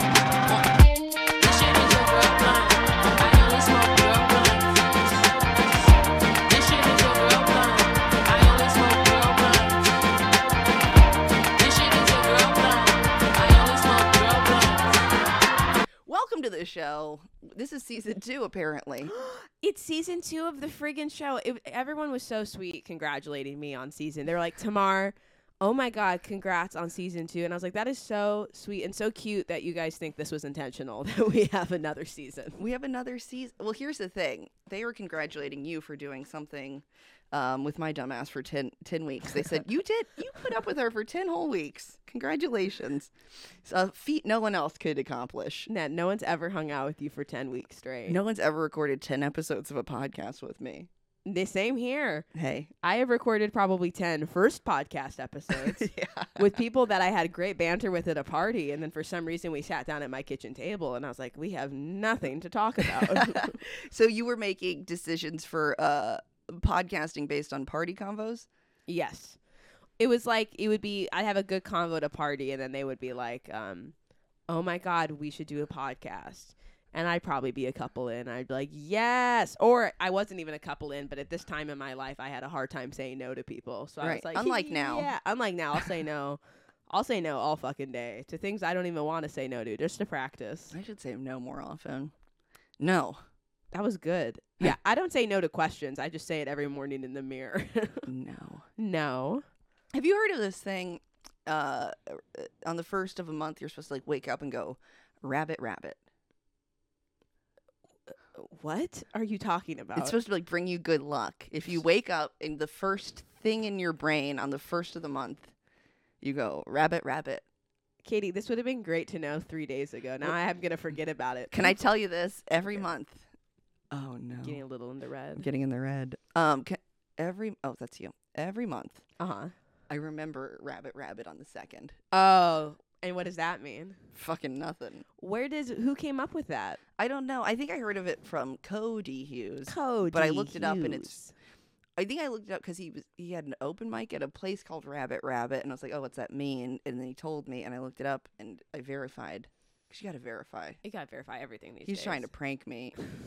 This shit is a girl blunt. I only smoke girl blunts. This shit is a girl blunt. I only smoke girl blunts. This shit is a girl blunt. I only smoke girl blunts. Welcome to the show. This is season two, apparently. It's season two of the friggin' show. It, everyone was so sweet congratulating me on season. They were like, Tamar, oh my God, congrats on season two. And I was like, that is so sweet and so cute that you guys think this was intentional that we have another season. we have another season. Well, here's the thing: they were congratulating you for doing something um, with my dumbass for 10, 10 weeks. They said you did. You put up with her for ten whole weeks. Congratulations, It's a feat no one else could accomplish. Nah, no one's ever hung out with you for 10 weeks straight. No one's ever recorded ten episodes of a podcast with me. The same here. Hey, I have recorded probably 10 first podcast episodes. yeah, with people that I had great banter with at a party. And then for some reason, we sat down at my kitchen table and I was like, we have nothing to talk about. so you were making decisions for uh, podcasting based on party convos. yes. It was like, it would be, I'd have a good convo at a party and then they would be like, um, oh my God, we should do a podcast. And I'd probably be a couple in. I'd be like, yes. Or I wasn't even a couple in, but at this time in my life, I had a hard time saying no to people. So I Right. was like, Unlike now. Yeah. Unlike now, I'll say no. I'll say no all fucking day to things I don't even want to say no to just to practice. I should say no more often. No, That was good. Yeah, I don't say no to questions. I just say it every morning in the mirror. no. no. Have you heard of this thing? Uh, on the first of a month, you're supposed to like wake up and go, rabbit, rabbit. What are you talking about? It's supposed to like bring you good luck. If you wake up and the first thing in your brain on the first of the month, you go rabbit, rabbit. Katie, this would have been great to know three days ago. Now I am gonna forget about it. Can I tell you this every month? Oh no, Getting a little in the I'm red. getting in the red. Um, ca every oh that's you. Every month, Uh huh. I remember rabbit, rabbit on the second. Oh, and what does that mean? Fucking nothing. Where does who came up with that? I don't know. I think I heard of it from Cody Hughes. Code. I looked it up and it's- I think I looked it up because he was he had an open mic at a place called Rabbit Rabbit, and I was like, "Oh, what's that mean?" And then he told me, and I looked it up, and I verified because you got to verify. You gotta verify everything these He's days. trying to prank me